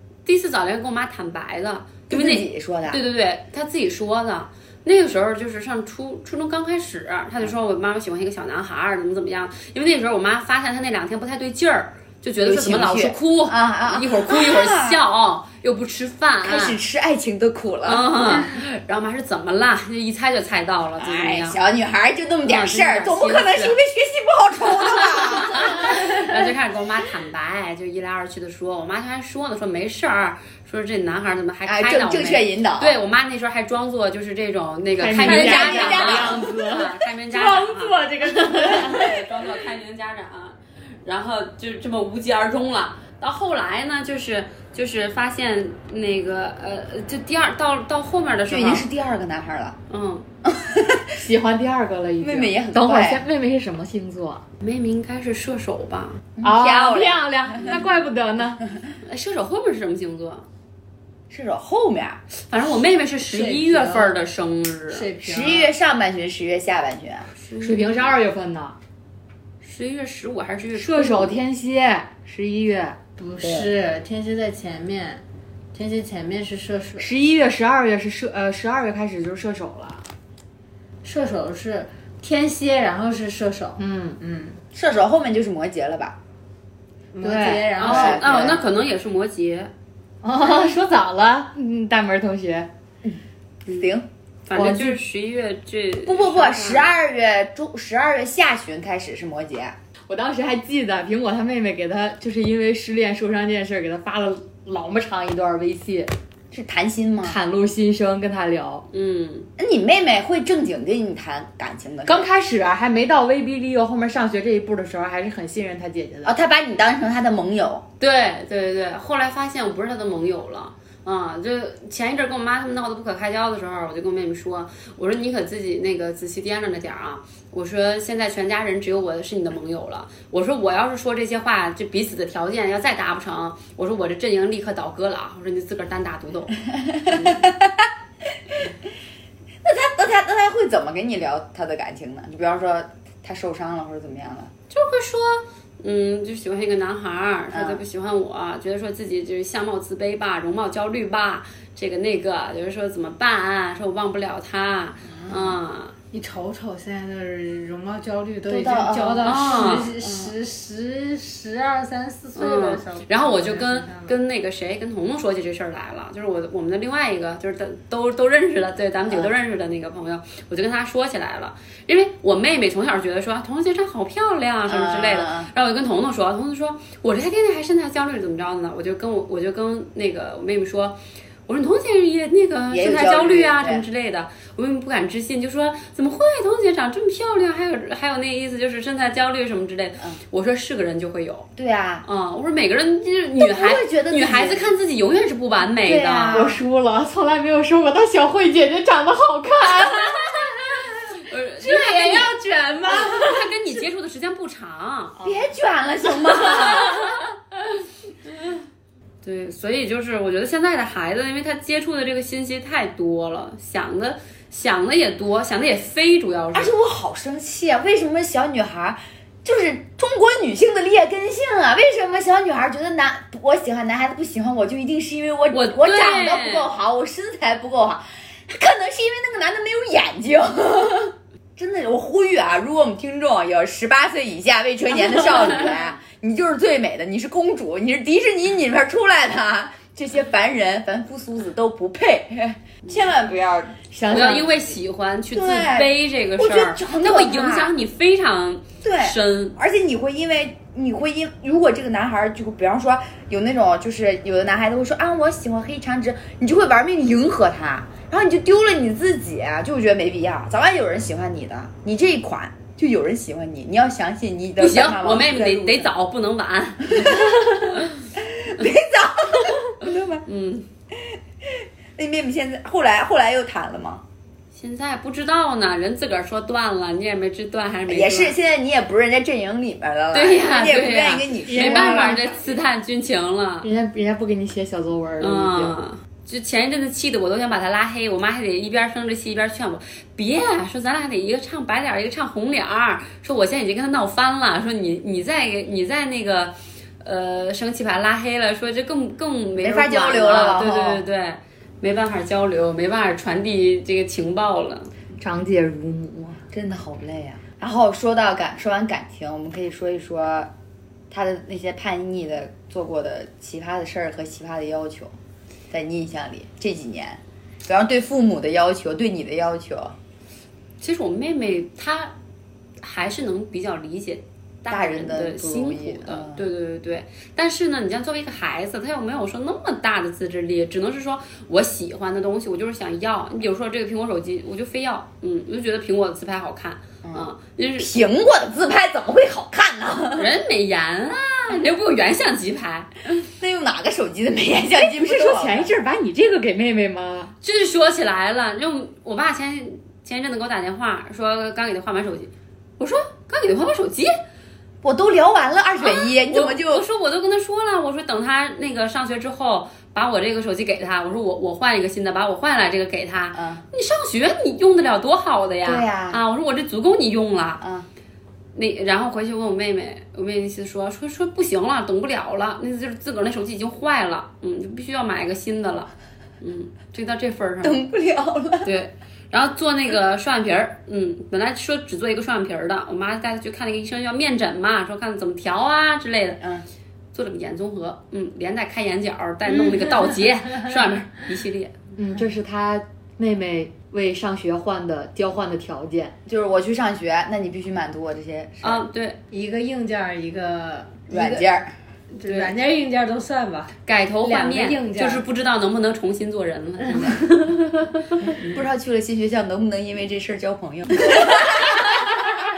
第一次早恋跟我妈坦白的，因跟为自那己说的，对对对，他自己说的。那个时候就是上初初中刚开始，他就说我妈妈喜欢一个小男孩儿，怎么怎么样。因为那个时候我妈发现他那两天不太对劲儿，就觉得有说怎么情老绪是哭啊啊一会儿哭一会儿笑，又不吃饭。开始吃爱情的苦了。啊、然后我妈说怎么了？就一猜就猜到了，怎么怎么哎，样？小女孩就那么点事啊儿，真总的不可能嗯是因为学习不好抽的吧？然后就开始跟我妈坦白，就一来二去的说。我妈还说呢，说没事儿，说这男孩儿怎么还哎，开正导正没确引导。对我妈那时候还装作就是这种那个开开明明家长长的的样子，啊开明家长啊装作这个词， 装作开明家长，然后就这么无疾而终了。到后来呢，就是就是发现那个呃，就第二到到后面的就时候已，经是第二个男孩了。嗯，喜欢第二个了已经。妹妹也很等会儿快先，妹妹是什么星座？妹妹应该是射手吧？啊漂亮漂亮，那怪不得呢。哎射手后面是什么星座？啊射手后面，反正我妹妹是十水一瓶月份儿的生日，水瓶十一月上半旬，十月下半旬，水瓶是二月份的，十一月十五还是十一月初射手、天蝎，十一月，不是天蝎在前面，天蝎前面是射手，十一月、十二月是射呃，十二月开始就是射手了。射手是天蝎，然后是射手，嗯，嗯，射手后面就是摩羯了吧？摩对羯，然哦后哎哦，对那可能也是摩羯，哦，说早了， 嗯，大门同学，行，反正就是十一月这不不不，十二月中，十二月下旬开始是摩羯，我当时还记得苹果他妹妹给他，就是因为失恋受伤这件事儿，给他发了老么长一段微信，是谈心吗？袒露心声，跟他聊。嗯，那你妹妹会正经跟你谈感情的事儿？刚开始啊，还没到威逼利诱，后面上学这一步的时候，还是很信任他姐姐哦，的。她把你当成她的盟友，对对对，后来发现我不是他的盟友了。啊、就前一阵跟我妈他们闹得不可开交的时候，我就跟我妹妹说：“我说你可自己那个仔细掂量着点儿啊！我说现在全家人只有我是你的盟友了。我说我要是说这些话，这彼此的条件要再达不成，我说我这阵营立刻倒戈了啊！我说你自个儿单打独斗。那她那她会怎么跟你聊她的感情呢？你比方说她受伤了或者怎么样了？就会说，嗯，就喜欢一个男孩儿，说他不喜欢我，觉得说自己就是相貌自卑吧，容貌焦虑吧，这个那个，就是说怎么办、啊说我忘不了他，嗯，你瞅瞅现在的容貌焦虑都已经都到焦到嗯啊十十十十二三四岁了，嗯小朋友然后我就在跟身上了跟那个谁，跟彤彤说起这事儿来了，就是我的我们的另外一个，就是都都都认识的，对，咱们嗯几个都认识的那个朋友，我就跟他说起来了，因为我妹妹从小觉得说啊彤彤先生好漂亮啊什么之类的，嗯嗯嗯然后我就跟彤彤说，彤彤说我这还天天还身材焦虑怎么着的呢，我就跟我我就跟那个我妹妹说。我说你彤姐也那个也有身材焦焦虑虑啊，对什么之类的，我妹妹不敢置信，就说怎么会？彤姐长这么漂亮，还有还有那意思就是身材焦虑什么之类的。嗯我说是个人就会有，对啊，嗯，我说每个人就是女孩都不会觉得自己女孩子看自己永远是不完美对的。啊我输了，从来没有说过她小慧姐姐长得好看。这也要卷吗？啊她跟你接触的时间不长，别卷了行 吗？对，所以就是我觉得现在的孩子，因为他接触的这个信息太多了，想的想的也多，想的也飞，主要而且是。我好生气啊！为什么小女孩儿就是中国女性的劣根性啊？为什么小女孩儿觉得男我喜欢男孩子不喜欢我，就一定是因为我我我对长得不够好，我身材不够好？可能是因为那个男的没有眼睛。 真的，我呼吁啊！如果我们听众有十八岁以下未成年的少女，啊你就是最美的，你是公主，你是迪士尼里面出来的，啊这些凡人、凡夫俗子都不配，千万不要想不要想因为喜欢去自对卑这个我事觉得儿这很，那可会怕影响你非常对深。而且你会因为你会因如果这个男孩儿就比方说有那种就是有的男孩子会说啊我喜欢黑长直，你就会玩命迎合他，然后你就丢了你自己，就我觉得没必要，早晚有人喜欢你的，你这一款就有人喜欢你，你要相信你的不行白马，王我子妹妹在得路得上早，不能晚。对吧？嗯，那你妹妹现在后来后来又谈了吗？现在不知道呢，人自个儿说断了，你也没知断还是没断。也是，现在你也不是人家阵营里面的了，对呀人家也不对愿呀意 跟你说，没办法，这刺探军情了。人家人家不给你写小作文了，已经。嗯，就前一阵子气的我都想把他拉黑，我妈还得一边生着气一边劝我，别啊说咱俩还得一个唱白脸儿，一个唱红脸儿，说我现在已经跟他闹翻了，说你你再你再那个，呃，生气把他拉黑了，说这更更没没人法管交流了了，对哈对对对，没办法交流，没办法传递这个情报了。长姐如母啊，真的好累啊。然后说到感，说完感情，我们可以说一说他的那些叛逆的做过的奇葩的事儿和奇葩的要求，在你印象里这几年，比方对父母的要求，对你的要求，其实我妹妹她还是能比较理解大大人人的的不辛容苦易嗯的，对对对对。但是呢，你像作为一个孩子，他又没有说那么大的自制力，只能是说我喜欢的东西，我就是想要。你比如说这个苹果手机，我就非要，嗯，我就觉得苹果的自拍好看，嗯啊，就是苹果的自拍怎么会好看 呢？人美颜啊，人家不用原相机拍。那用哪个手机的美颜相机不不是都说好前一看阵儿把你这个给妹妹吗？就是说起来了，就我爸前前一阵子给我打电话说刚给他换完手机，我说刚给他换完手机，我都聊完了二选一，你怎么就我说我都跟他说了，我说等他那个上学之后，把我这个手机给他，我说我我换一个新的，把我换来这个给他。嗯你上学你用得了多好的呀？对呀呀、啊，我说我这足够你用了。嗯那然后回去问我妹妹，我妹妹意思说说说不行了，懂不了了，那就是自个儿那手机已经坏了，嗯，就必须要买一个新的了，嗯，这到这份儿上了。等不了 了？对，然后做那个双眼皮儿，嗯，本来说只做一个双眼皮儿的，我妈带她去看那个医生，要面诊嘛，说看怎么调啊之类的，嗯，做了个眼综合，嗯，连带开眼角，带弄那个倒 睫，双眼皮儿一系列，嗯，这是她妹妹为上学换的交换的条件。就是我去上学，那你必须满足我这些事儿啊，对，一个硬件儿一个软件，儿。一个软件儿硬件儿都算吧。改头两换个硬面，件就是不知道能不能重新做人了。现在不知道去了新学校能不能因为这事儿交 朋友。